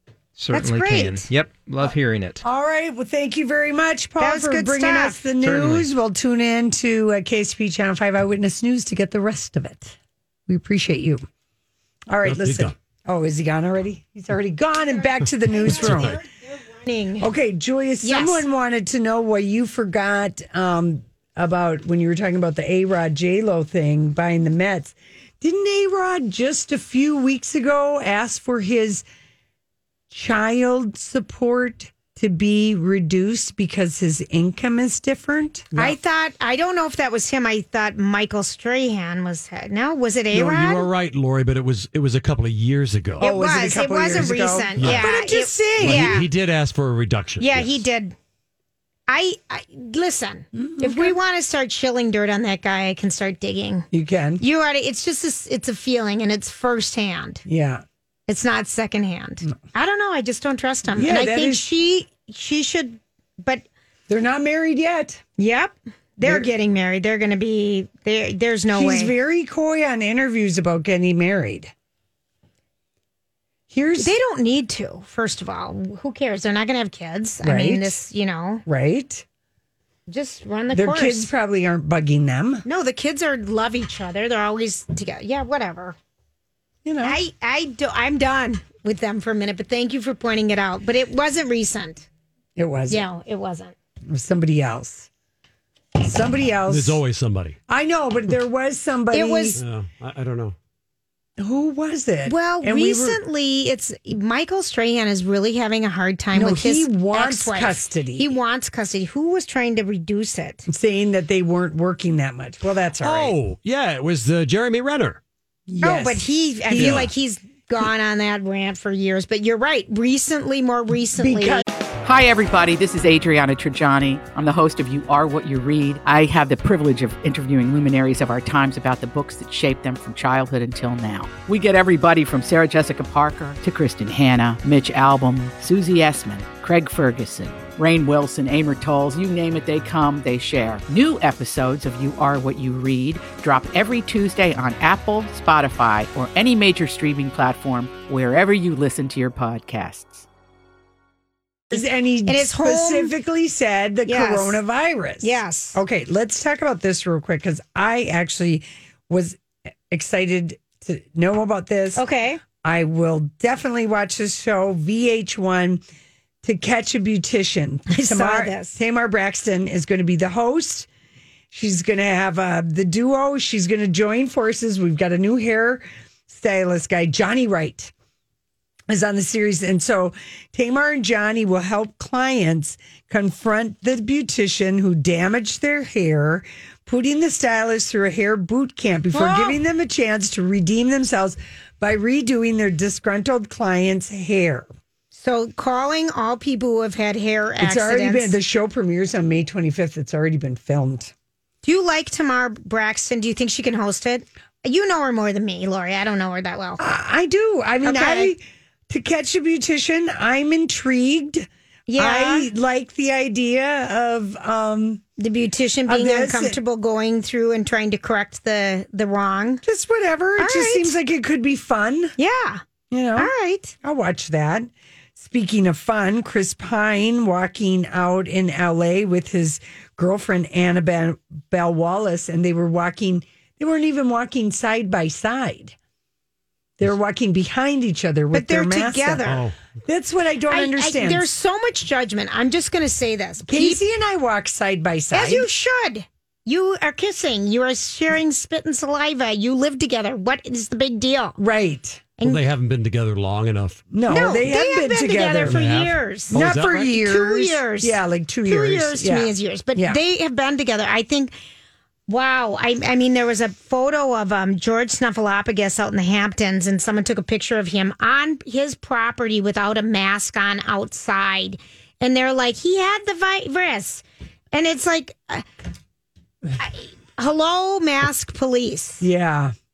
That's Certainly can. great. Yep, love hearing it. All right. Well, thank you very much, Paul, That was for good bringing stuff. us the news. Certainly. We'll tune in to uh, KSP Channel 5 Eyewitness News to get the rest of it. We appreciate you. All right, Nope, he's listen. gone. Oh, is he gone already? He's already gone and back to the newsroom. Okay, Julia, someone wanted to know why you forgot um, about when you were talking about the A Rod J Lo thing buying the Mets. Didn't A Rod just a few weeks ago ask for his child support to be reduced because his income is different? I thought I don't know if that was him. I thought Michael Strahan was no, was it A No, Rod? you are right, Lori, but it was it was a couple of years ago. It was. It, couple was years a ago? recent. Yeah. Yeah. But I'm just it- saying. Well, he- Yeah. he, did ask for a reduction. Yeah, yes. he did. I, I listen. If we want to start shilling dirt on that guy, I can start digging. You can. You ought to. It's just a, s- it's a feeling, and it's firsthand. Yeah. It's not secondhand. I don't know. I just don't trust him. Yeah, and I that think is- she she should. But They're not married yet. yep, they're, They're- getting married. They're going to be there. There's no She's way. very coy on interviews about getting married. Here's they don't need to. First of all, who cares? They're not going to have kids. I Right. mean, this you know, right. just run the Their course. kids probably aren't bugging them. no, the kids are love each other. They're always together. Yeah, whatever. You know. I I do, I'm done with them for a minute, but thank you for pointing it out. But it wasn't recent. it was No, it wasn't. it was somebody else. Somebody else. There's always somebody. I know, but there was somebody. It was- Yeah, I, I don't know. who was it? Well, And we were- recently, it's Michael Strahan is really having a hard time No, with his he wants ex-wife. custody. He wants custody. Who was trying to reduce it? saying that they weren't working that much. Well, that's all right. Oh, yeah, it was uh, Jeremy Renner. No, Oh, but he. I Yeah. feel like he's gone on that rant for years. But you're right. Recently, more recently, Because- Hi, everybody. This is Adriana Trajani. I'm the host of You Are What You Read. I have the privilege of interviewing luminaries of our times about the books that shaped them from childhood until now. We get everybody from Sarah Jessica Parker to Kristen Hanna, Mitch Albom, Susie Essman, Craig Ferguson, Rain Wilson, Amor Tolls, you name it, they come, they share. New episodes of You Are What You Read drop every Tuesday on Apple, Spotify, or any major streaming platform wherever you listen to your podcasts. and he And his home- specifically said the Yes. coronavirus. Yes. Okay, let's talk about this real quick because I actually was excited to know about this. okay. I will definitely watch this show VH1 to catch a beautician. I saw Tamar, this. Tamar Braxton is going to be the host. She's going to have uh, the duo. She's going to join forces. We've got a new hair stylist guy, Johnny Wright, is on the series, and so Tamar and Johnny will help clients confront the beautician who damaged their hair. Putting the stylist through a hair boot camp before Oh. giving them a chance to redeem themselves by redoing their disgruntled clients' hair. So calling all people who have had hair accidents. It's already been the show premieres on May 25th. It's already been filmed. Do you like Tamar Braxton? Do you think she can host it? You know her more than me, Lori. I don't know her that well. I I do. I mean, Okay. I to catch a beautician. I'm intrigued. Yeah. I like the idea of um, the beautician Uh, being this- uncomfortable going through and trying to correct the the wrong. just whatever. it All just right. seems like it could be fun. Yeah. You know. All right. I'll watch that. Speaking of fun, Chris Pine walking out in LA with his girlfriend Annabelle Belle Wallace, and they were walking, they weren't even walking side by side. They were walking behind each other with But they're their masks up. together. Oh, That's what I don't I- I- understand. there's so much judgment. I'm just going to say this. People- Casey and I walk side by side. As you should. You are kissing. You are sharing spit and saliva. You live together. What is the big deal? right. well, they haven't been together long enough. No, Oh, they, have, been, together, for They have? years. Oh, is not that for right? years. Two years. Yeah, like two, Two years. years, to yeah. me is years, but Yeah. they have been together. I think. Wow, I, I mean, there was a photo of um, George Snuffleupagus out in the Hamptons, and someone took a picture of him on his property without a mask on outside, and they're like, he had the virus, and it's like, uh, I, hello, mask police. Yeah.